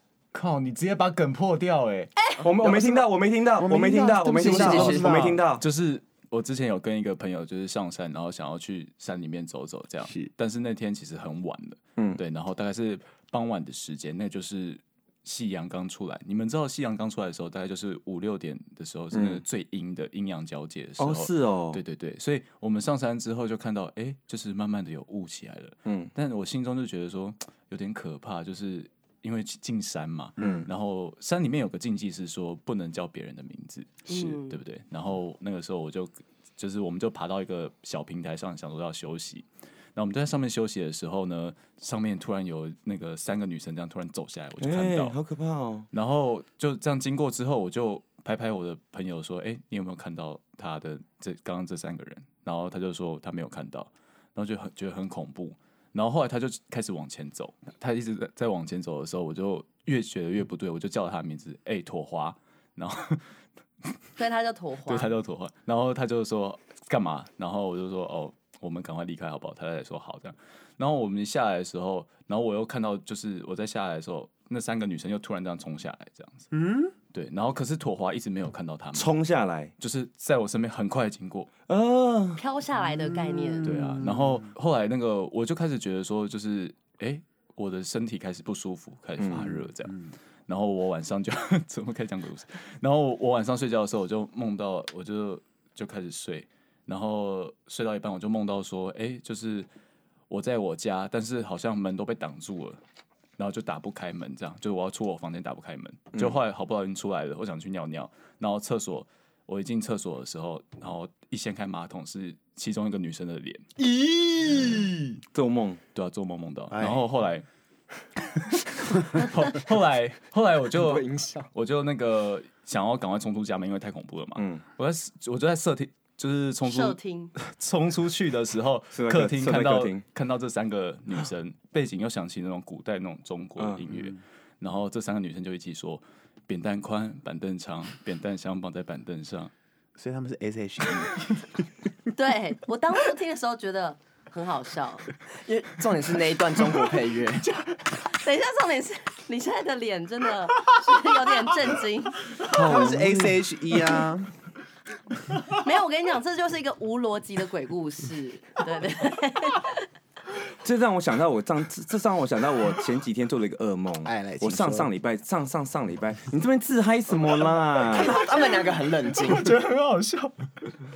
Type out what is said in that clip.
靠，你直接把梗破掉哎、我没我没听到，我没听到，我没听到，我没听到，对不起我没听到。就是我之前有跟一个朋友就是上山，然后想要去山里面走走这样，但是那天其实很晚了，嗯嗯，对，然后大概是傍晚的时间，那就是夕阳刚出来。你们知道夕阳刚出来的时候，大概就是五六点的时候，是那个嗯最阴的阴阳交界的时候。哦，是哦，对对对，所以我们上山之后就看到，哎、就是慢慢的有雾起来了。嗯但我心中就觉得说有点可怕，就是因为进山嘛，嗯然后山里面有个禁忌是说不能叫别人的名字，是嗯对不对？然后那个时候我就就是我们就爬到一个小平台上，想说要休息。那我们就在上面休息的时候呢，上面突然有那个三个女生这样突然走下来，我就看到，哎好可怕哦。然后就这样经过之后，我就拍拍我的朋友说：“哎、你有没有看到他的这刚刚这三个人？”然后他就说他没有看到，然后就很觉得很恐怖。然后后来他就开始往前走，他一直在在往前走的时候，我就越觉得越不对，我就叫他的名字，哎、妥花，所以他叫火花对，他，叫妥花。然后他就说干嘛？然后我就说哦，我们赶快离开好不好？他才说好这样。然后我们下来的时候，然后我又看到，就是我在下来的时候，那三个女生又突然这样冲下来，这样子。嗯，对。然后可是妥华一直没有看到他们，冲下来就是在我身边很快地经过。啊！飘下来的概念。对啊。然后后来那个我就开始觉得说，就是哎、诶我的身体开始不舒服，开始发热这样。然后我晚上就 怎么开始讲鬼故事？然后我晚上睡觉的时候，我就梦到，我就就开始睡，然后睡到一半，我就梦到说，哎、就是我在我家，但是好像门都被挡住了，然后就打不开门，这样，就是我要出我房间打不开门，就后来好不容易出来了，我想去尿尿，然后厕所，我一进厕所的时候，然后一掀开马桶是其中一个女生的脸，做梦，对啊，做梦梦到，哎然后后来。后后来后来我就影响。我就那个想要赶快冲出家门，因为太恐怖了嘛。嗯我在我就在客厅，就是冲射出听，冲出去的时候是在，客客厅是在看客到厅看到这三个女生，背景又响起那种古代那种中国嗯的音乐，然后这三个女生就一起说：“扁担宽，板凳长，扁担相绑在板凳上。所以他们是 S H E，对我当初听的时候觉得很好笑。因为重点是那一段中国 配乐，等一下，重点是你现在的脸真的是有点震惊。他们是 S H E 啊。 没有，我跟你讲，这就是一个无逻辑的鬼故 事。对对这让我想到我上， 这这让我想到我前几天做了一个噩梦哎来。我请上说上礼拜，上上上礼拜，你这边自嗨什么啦？他们两个很冷 静，”觉得很好笑。